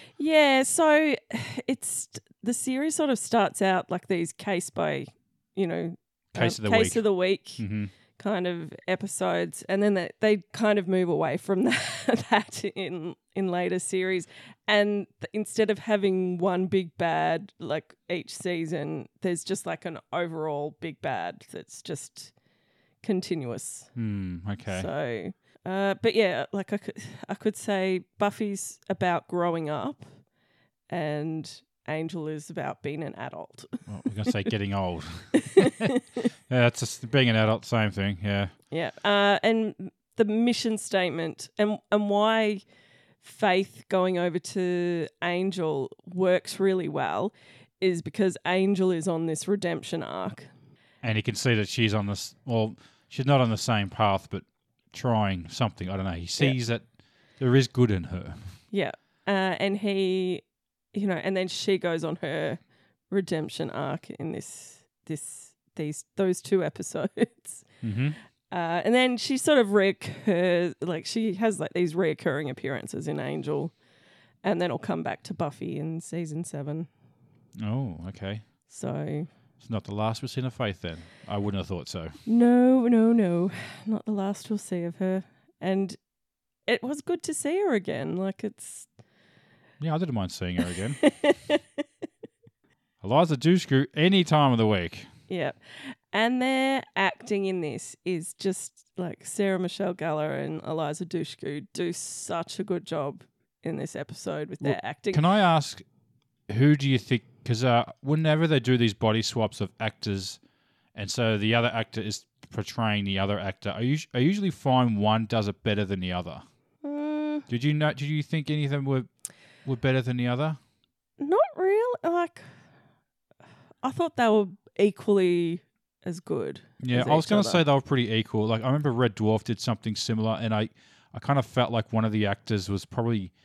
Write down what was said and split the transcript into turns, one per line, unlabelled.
Yeah, so it's the series sort of starts out like these case by, you know, um,
Case of the
case
week.
of the week
Mhm.
kind of episodes, and then they, they kind of move away from that, that in in later series, and th- instead of having one big bad like each season, there's just like an overall big bad that's just continuous.
Hmm, okay.
So, uh, but yeah, like I could, I could say Buffy's about growing up, and Angel is about being an adult.
Well, we're gonna say getting old. yeah, it's just being an adult, same thing. Yeah.
yeah, uh, and the mission statement and and why Faith going over to Angel works really well is because Angel is on this redemption arc.
and he can see that she's on this. Well, she's not on the same path, but trying something. I don't know. He sees that there is good in her.
Yeah. Uh, and he, you know, and then she goes on her redemption arc in this, this, these, those two episodes.
Mm-hmm.
Uh, and then she sort of recurs, like she has like these reoccurring appearances in Angel. And then I'll come back to Buffy in season seven.
Oh, okay.
So,
It's not the last we've seen of Faith. Then I wouldn't have thought so.
no, no, no, not the last we'll see of her. And it was good to see her again. Like it's,
Yeah, I didn't mind seeing her again. Eliza Dushku any time of the week.
Yeah. And their acting in this is just like Sarah Michelle Gellar and Eliza Dushku do such a good job in this episode with their acting.
Can I ask, who do you think? Because uh, whenever they do these body swaps of actors, and so the other actor is portraying the other actor, I, us- I usually find one does it better than the other.
Mm,
Did you know? Did you think any of them were were better than the other?
not real. Like, I thought they were equally as good.
Yeah,
as
I was
each
going to
other.
say they were pretty equal. Like I remember Red Dwarf did something similar, and I I kind of felt like one of the actors was probably